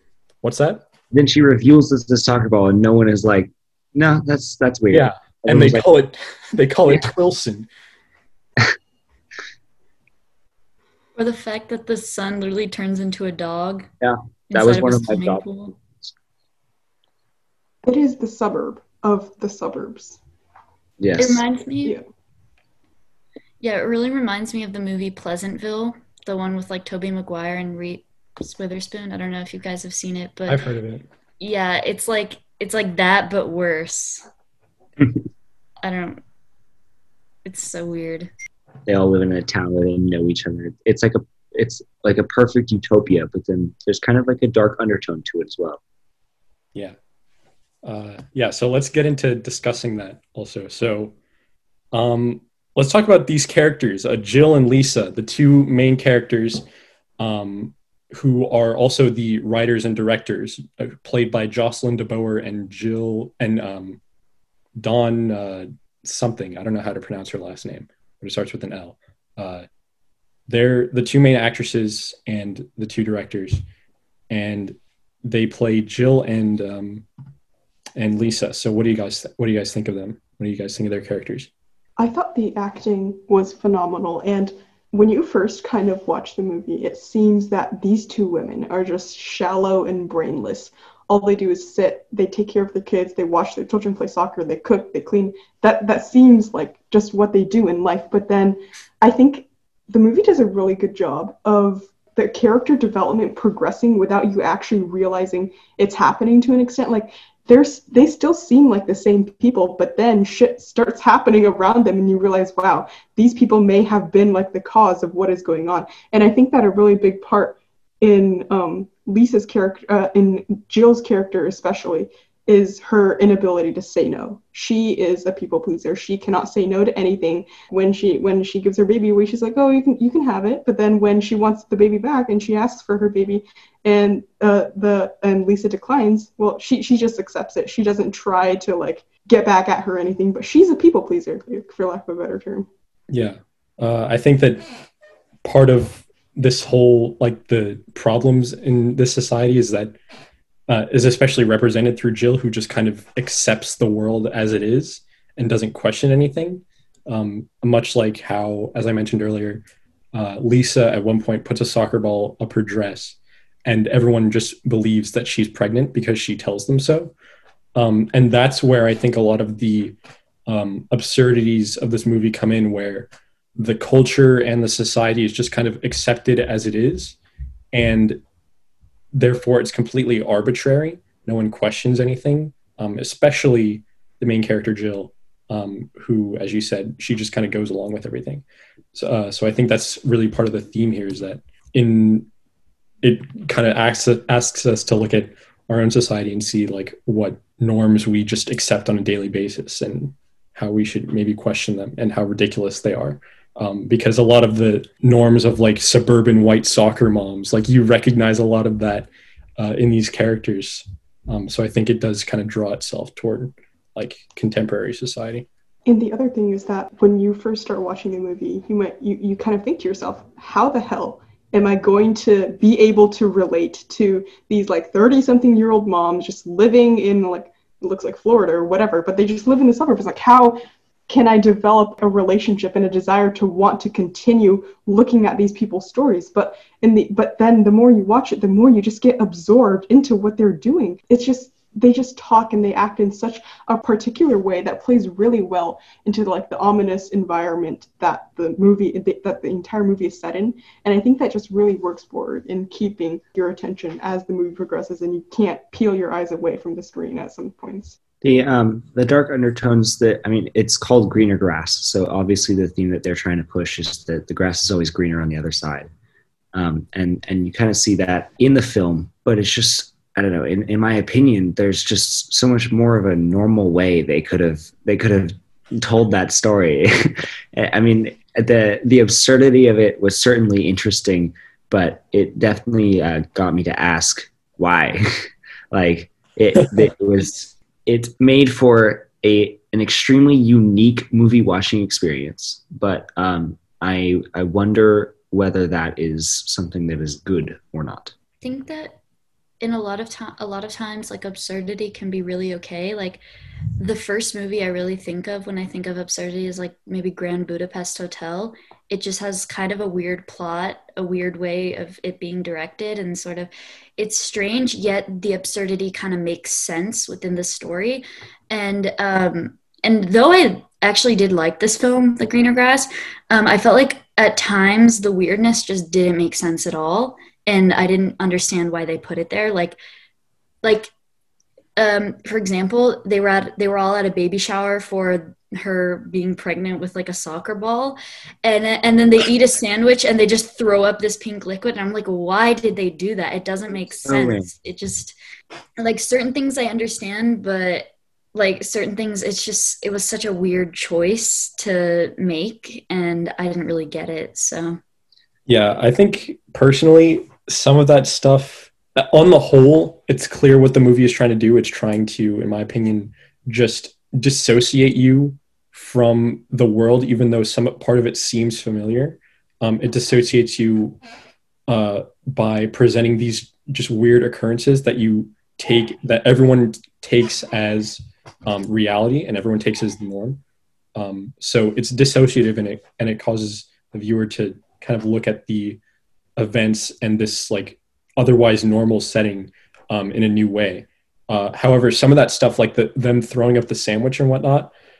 what's that then she reveals this the soccer ball, and no one is like, "No, that's that's weird." Yeah, and they like, call it they call it Yeah. Twilson. Or the fact that the son literally turns into a dog. Yeah, that was inside one of my swimming jobs. pool. It is the suburb of the suburbs. Yes. It reminds me. Yeah. Yeah, it really reminds me of the movie Pleasantville, the one with like Tobey Maguire and Reese Witherspoon. I don't know if you guys have seen it, but I've heard of it. yeah, it's like it's like that but worse. I don't. It's so weird. They all live in a town where they know each other. It's like a it's like a perfect utopia, but then there's kind of like a dark undertone to it as well. Yeah. Uh, yeah, so let's get into discussing that also. So um, let's talk about these characters, uh, Jill and Lisa, the two main characters um, who are also the writers and directors, uh, played by Jocelyn DeBoer and Jill and um, Dawn uh, something. I don't know how to pronounce her last name, but it starts with an L. Uh, they're the two main actresses and the two directors, and they play Jill and um, and Lisa. So what do you guys what do you guys think of them? What do you guys think of their characters? I thought the acting was phenomenal. And when you first kind of watch the movie, it seems that these two women are just shallow and brainless. All they do is sit, they take care of their kids, they watch their children play soccer, they cook, they clean. That that seems like just what they do in life. But then I think the movie does a really good job of the character development progressing without you actually realizing it's happening to an extent. Like there's they still seem like the same people, but then shit starts happening around them and you realize, wow, these people may have been like the cause of what is going on. And I think that a really big part in um, Lisa's character, uh, in Jill's character especially, is her inability to say no. She is a people pleaser. She cannot say no to anything. When she when she gives her baby away, she's like, "Oh, you can you can have it." But then when she wants the baby back and she asks for her baby, and uh, the and Lisa declines, well, she she just accepts it. She doesn't try to like get back at her or anything. But she's a people pleaser, for lack of a better term. Yeah, uh, I think that part of this whole like the problems in this society is that uh, is especially represented through Jill, who just kind of accepts the world as it is and doesn't question anything. Um, much like how, as I mentioned earlier, uh, Lisa at one point puts a soccer ball up her dress, and everyone just believes that she's pregnant because she tells them so. Um, and that's where I think a lot of the um, absurdities of this movie come in, where the culture and the society is just kind of accepted as it is, and therefore it's completely arbitrary. No one questions anything, um, especially the main character Jill, um, who, as you said, she just kind of goes along with everything. So, uh, so I think that's really part of the theme here is that in it kind of asks asks us to look at our own society and see like what norms we just accept on a daily basis and how we should maybe question them and how ridiculous they are. Um, because a lot of the norms of like suburban white soccer moms, like you recognize a lot of that uh, in these characters. Um, so I think it does kind of draw itself toward like contemporary society. And the other thing is that when you first start watching the movie, you might you, you kind of think to yourself, how the hell am I going to be able to relate to these like 30 something year old moms just living in like it looks like Florida or whatever, but they just live in the suburbs. Like how can I develop a relationship and a desire to want to continue looking at these people's stories? But in the but then the more you watch it, the more you just get absorbed into what they're doing. It's just they just talk and they act in such a particular way that plays really well into like the ominous environment that the movie that the entire movie is set in and i think that just really works forward in keeping your attention as the movie progresses and you can't peel your eyes away from the screen at some points the um the dark undertones that I mean it's called greener grass. So obviously the theme that they're trying to push is that the grass is always greener on the other side. Um, and and you kind of see that in the film, but it's just I don't know. In in my opinion, there's just so much more of a normal way they could have they could have told that story. I mean, the the absurdity of it was certainly interesting, but it definitely uh, got me to ask why. like it, it was it made for a an extremely unique movie watching experience. But um, I I wonder whether that is something that is good or not. I think that in a lot of time a lot of times like absurdity can be really okay. Like the first movie i really think of when i think of absurdity is like maybe grand budapest hotel. It just has kind of a weird plot a weird way of it being directed and sort of it's strange yet the absurdity kind of makes sense within the story. And um and though i actually did like this film the greener grass um i felt like at times the weirdness just didn't make sense at all and I didn't understand why they put it there. Like, like, um, for example, they were at they were all at a baby shower for her being pregnant with like a soccer ball, and and then they eat a sandwich and they just throw up this pink liquid. And I'm like, why did they do that? It doesn't make sense. It just like certain things I understand, but like certain things it's just it was such a weird choice to make and i didn't really get it so yeah i think personally some of that stuff on the whole it's clear what the movie is trying to do. It's trying to in my opinion just dissociate you from the world even though some part of it seems familiar. Um, it dissociates you uh, by presenting these just weird occurrences that you take that everyone takes as um, reality and everyone takes as the norm. Um, so it's dissociative and it and it causes the viewer to kind of look at the events and this like otherwise normal setting um, in a new way. Uh, however, some of that stuff, like the, them throwing up the sandwich and whatnot,